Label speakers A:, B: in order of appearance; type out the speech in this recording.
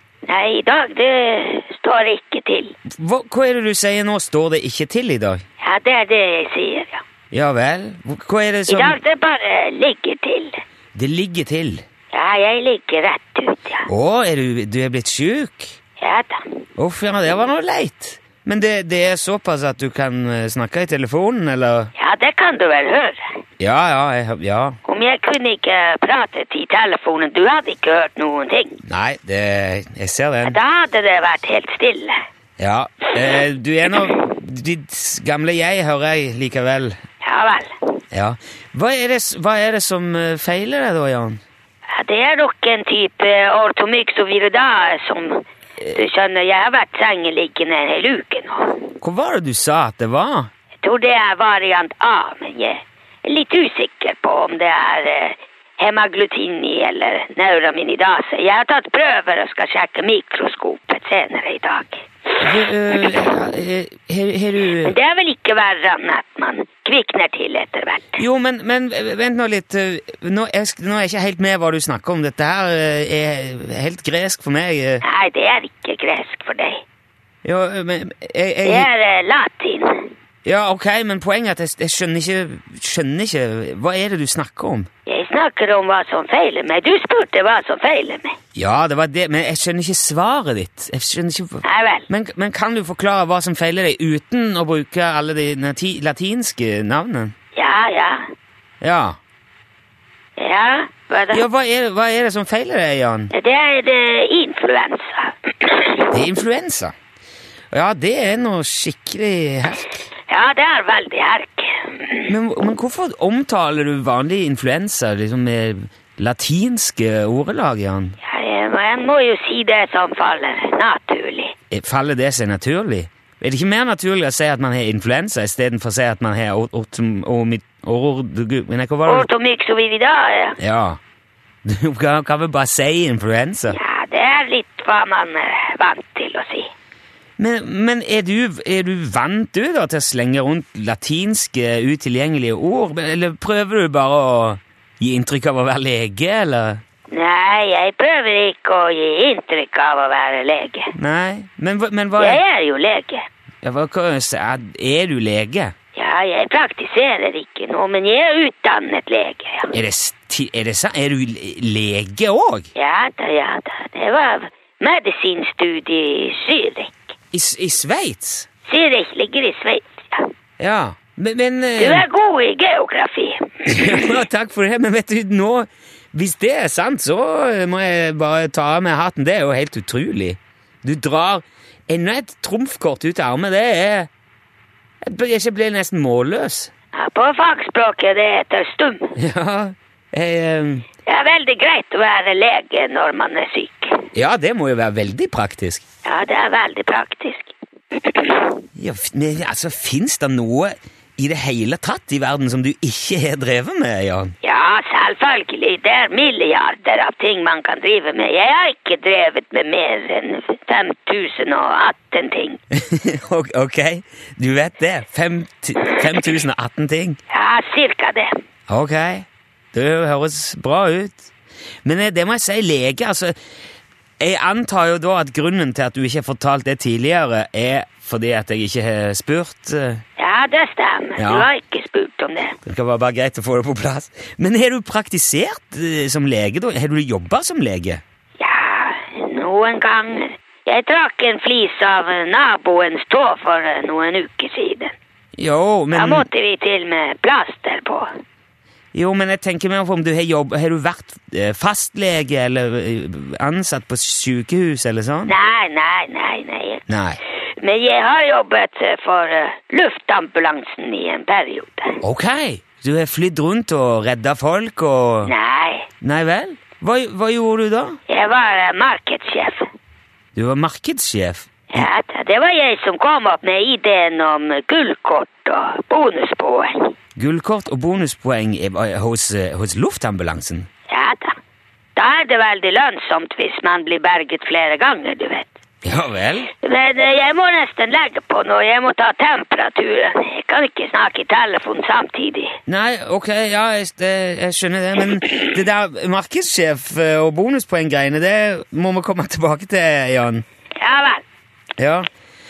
A: Nei, i dag det står det ikke til.
B: Hva, hva er det du sier nå? Står det ikke til i dag?
A: Ja, det er det jeg sier, ja.
B: Ja vel? Hva er det
A: I
B: som
A: dag det bare ligger til.
B: Det ligger til.
A: Ja, jeg ligger rett ut, ja.
B: Å, er du, du er blitt sjuk?
A: Ja da.
B: Uff, ja, det var noe leit. Men det, det er såpass at du kan eh, snakke i telefonen, eller?
A: Ja, det kan du vel høre.
B: Ja, ja, jeg, ja.
A: Om jeg kunne ikke pratet i telefonen, du hadde ikke hørt noen ting.
B: Nei, det, jeg ser den.
A: Da hadde det vært helt stille.
B: Ja, eh, du er nå ditt gamle jeg, hører jeg likevel.
A: Ja vel.
B: Ja. Hva er det, s- hva er det som eh, feiler deg da, Jan?
A: Ja, det er nok en type ortomyxovirida som du skjønner, jeg har vært sengeliggende en hel uke nå.
B: Hva var det du sa at det var?
A: Jeg tror det er variant A, men jeg er litt usikker på om det er eh, hemaglutini eller neuraminidase. Jeg har tatt prøver og skal sjekke mikroskopet senere i dag.
B: Har eh, har- har
A: Men
B: du
A: det er vel ikke verre enn at man kvikner til etter hvert.
B: Jo, men, men eh, vent nå litt. eh, Nå er, sk- nå er jeg ikke helt med hva du snakker om. Dette her eh, er helt gresk for meg. eh.
A: Nei, det er ikke gresk for deg.
B: Jo, eh, men jeg,
A: Det
B: jeg,
A: er eh, latin.
B: Ja, ok, men poenget er at jeg, jeg skjønner ikke Skjønner ikke Hva er det du snakker om?
A: Jeg snakker om hva som feiler meg. Du spurte hva som feiler meg.
B: Ja, det var det, men jeg skjønner ikke svaret ditt. Jeg skjønner ikke...
A: Nei vel.
B: Men, men kan du forklare hva som feiler deg uten å bruke alle de nati- latinske navnene?
A: Ja, ja.
B: Ja.
A: Ja, hva da?
B: Ja, hva er, hva er det som feiler deg, Jan?
A: Det er eh, influensa.
B: Det er influensa. Ja, det er noe skikkelig herk.
A: Ja, det er veldig herk.
B: Men, men hvorfor omtaler du vanlig influensa liksom med latinske ordelag, Jan?
A: Ja, jeg må- jeg må jo si det som faller naturlig.
B: Faller det seg naturlig? Er det ikke mer naturlig å si at man har influensa istedenfor å si at man har ort... ort, ort, ord- men hva var det?
A: Ortomyxoviridale,
B: Ja. Du kan, kan vel bare si influensa?
A: ja, det er litt hva man er vant til å si.
B: Men, men er, du, er du vant du da til å slenge rundt latinske utilgjengelige ord? Eller prøver du bare å gi inntrykk av å være lege, eller?
A: Nei, jeg prøver ikke å gi inntrykk av å være lege.
B: Nei? Men, hva- men hva
A: Jeg er jo lege.
B: ja, hva kan jeg si? Er er du lege?
A: Ja, jeg praktiserer ikke nå, men jeg er utdannet lege, ja.
B: Er det, sti- er det sant? Er du le- lege òg?
A: Ja da, ja da. Det var medisinstudie i Zürich.
B: I, S- i Sveits?
A: Zürich ligger i Sveits, ja.
B: Ja. Men, men
A: Du
B: eh,
A: er god i geografi.
B: ja, Takk for det, men vet du, nå Hvis det er sant, så må jeg bare ta av meg hatten. Det er jo helt utrolig. Du drar enda et trumfkort ut av armen. Det er Jeg blir- Jeg blir nesten målløs.
A: Ja, På fagspråket det heter stum.
B: Ja, jeg, eh,
A: Det er veldig greit å være lege når man er syk.
B: eh, ja, det må jo være veldig praktisk.
A: Ja, det er veldig praktisk.
B: Ja, f- men altså, Fins det noe i det hele tatt i verden som du ikke har drevet med, Jan?
A: Ja, selvfølgelig. Det er milliarder av ting man kan drive med. Jeg har ikke drevet med mer enn 5018 ting.
B: Ok, ok, du vet det. Fem ti- 5018 ting.
A: Ja, cirka det.
B: Ok, det høres bra ut. Men eh, det må jeg si, lege, altså Jeg antar jo da at grunnen til at du ikke har fortalt det tidligere, er fordi at jeg ikke har spurt. eh.
A: Ja, det stemmer.
B: Ja.
A: Du har ikke spurt om det.
B: Det kan være bare greit å få det på plass. Men har du praktisert eh, som lege, da? Har du jobba som lege?
A: Ja, noen ganger. Jeg trakk en flis av naboens tå for eh, noen uker siden.
B: Jo,
A: Da
B: men,
A: måtte vi til med plaster på.
B: jo, men jeg tenker meg om du har jobb... Har du vært eh, fastlege eller eh, ansatt på sykehus eller sånn?
A: Nei, nei, nei, nei.
B: Nei.
A: Men jeg har jobbet eh, for eh, luftambulansen i en periode.
B: Ok, du har flydd rundt og redda folk og
A: Nei,
B: Nei vel? Hva, hva gjorde du da?
A: jeg var eh, markedssjef.
B: Du var markedssjef.
A: Ja, da, det var jeg som kom opp med ideen om gullkort og bonuspoeng.
B: Gullkort og bonuspoeng i- eh, hos, eh, hos luftambulansen.
A: Ja da. Da er det veldig lønnsomt hvis man blir berget flere ganger, du vet.
B: Ja vel?
A: Men eh, jeg må nesten legge på nå. Jeg må ta temperaturen. Jeg kan ikke snakke i telefonen samtidig.
B: Nei, ok, ja, jeg, det, jeg skjønner det, men det der markedssjef eh, og bonuspoeng-greiene, det må vi komme tilbake til, Jan.
A: Ja vel.
B: Ja.